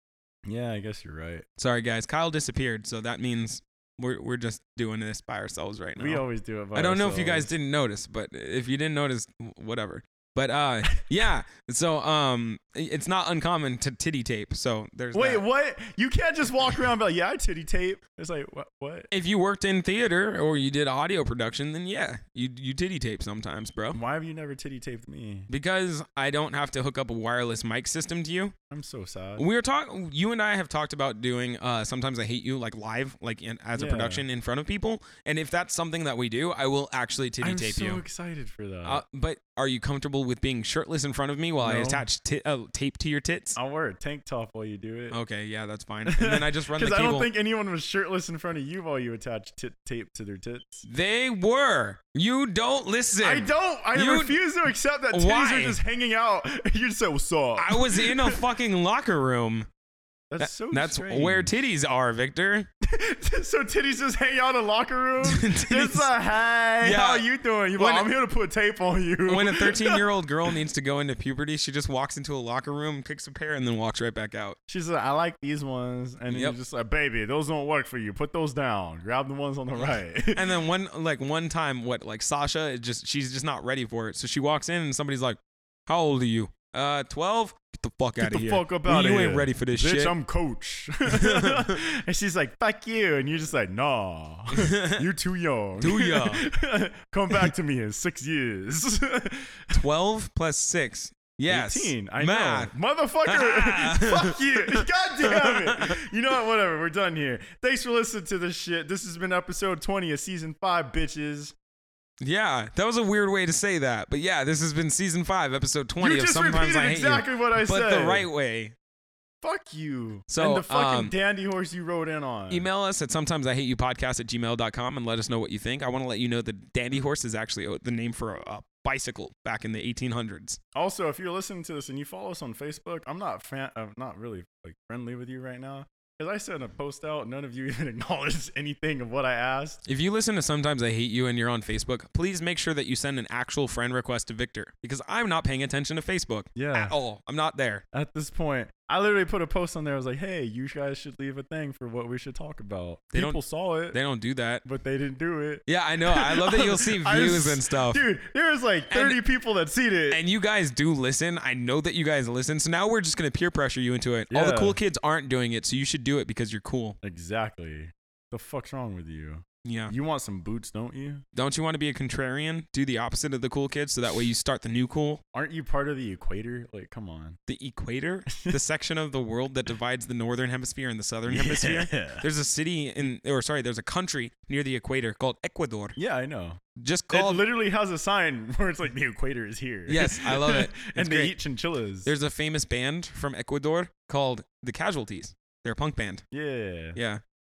Yeah, I guess you're right. Sorry guys, Kyle disappeared, so that means we're we're just doing this by ourselves right now. We always do it. By I don't know if you guys ourselves. didn't notice, but if you didn't notice, w- whatever. But uh, yeah, so um, i- it's not uncommon to titty tape. So there's Wait, that. what? You can't just walk around and be like, yeah, I titty tape. It's like, what? What? If you worked in theater or you did audio production, then yeah, you you titty tape sometimes, bro. Why have you never titty taped me? Because I don't have to hook up a wireless mic system to you. I'm so sad. We were talking. You and I have talked about doing. Uh, Sometimes I hate you, like live, like in, as a Yeah. production in front of people. And if that's something that we do, I will actually titty I'm tape so you. excited for that. Uh, but are you comfortable with being shirtless in front of me while I No. attach ti- uh, tape to your tits? I'll wear a tank top while you do it. Okay, yeah, that's fine. Oh, And then I just run the Because cable. I don't think anyone was shirtless in front of you while you attached tit tape to their tits. they were. You don't listen. I don't. I You- refuse to accept that titties Why? are just hanging out. You just say, "What's up?" I was in a fucking locker room. that's That- so. that's strange. where titties are, Victor. so titties just hang out in locker room. Titties- it's like, hey, Yeah. how you doing? You like, When- I'm here to put tape on you. When a 13 year old girl needs to go into puberty, she just walks into a locker room, picks a pair, and then walks right back out. She's like, I like these ones, and then Yep. you're just like, baby, those don't work for you. Put those down. Grab the ones on the right. And then one like one time, what like Sasha is just she's just not ready for it. So she walks in and somebody's like, "How old are you? Uh, 12? Get the fuck out Get of the here. fuck up Well, out of you here. ain't ready for this Bitch, shit. I'm coach. and she's like, fuck you. And you're just like, nah. you're too young. Too young. Come back to me in six years. 12 plus six. Yes. 18. I Math. know. Motherfucker. Fuck you. God damn it. You know what? Whatever. We're done here. Thanks for listening to this shit. This has been episode 20 of season five, bitches. Yeah, that was a weird way to say that, but yeah, this has been season five, episode 20 You of just Sometimes repeated I Hate exactly You, what I but said. the right way. Fuck you. So, and the fucking um, dandy horse you rode in on. Email us at sometimes I hate you podcast at gmail.com and let us know what you think. I want to let you know that Dandy Horse is actually uh, the name for a, a bicycle back in the 1800s. Also, if you're listening to this and you follow us on Facebook, I'm not fan, I'm not really like friendly with you right now because I sent a post out. None of you even acknowledged anything of what I asked. If you listen to Sometimes I Hate You and you're on Facebook, please make sure that you send an actual friend request to Victor because I'm not paying attention to Facebook Yeah. at all. I'm not there. At this point, I literally put a post on there. I was like, "Hey, you guys should leave a thing for what we should talk about." They don't- People saw it, They don't do that. but they didn't do it. Yeah, I know. I love that you'll see I views s- and stuff. Dude, there's like 30 people that seen it. and you guys do listen. I know that you guys listen. So now we're just gonna peer pressure you into it. All the Yeah. cool kids aren't doing it, so you should do it because you're cool. exactly. The fuck's wrong with you? Yeah. You want some boots, don't you? Don't you want to be a contrarian? Do the opposite of the cool kids, so that way you start the new cool. Aren't you part of the equator? Like, come on. The equator, the section of the world that divides the northern hemisphere and the southern hemisphere. Yeah. There's a city in, or sorry, there's a country near the equator called Ecuador. Yeah, I know. Just it called. literally has a sign where it's like the equator is here. Yes, I love it. and It's they great. eat chinchillas. There's a famous band from Ecuador called the Casualties. They're a punk band. yeah, Yeah,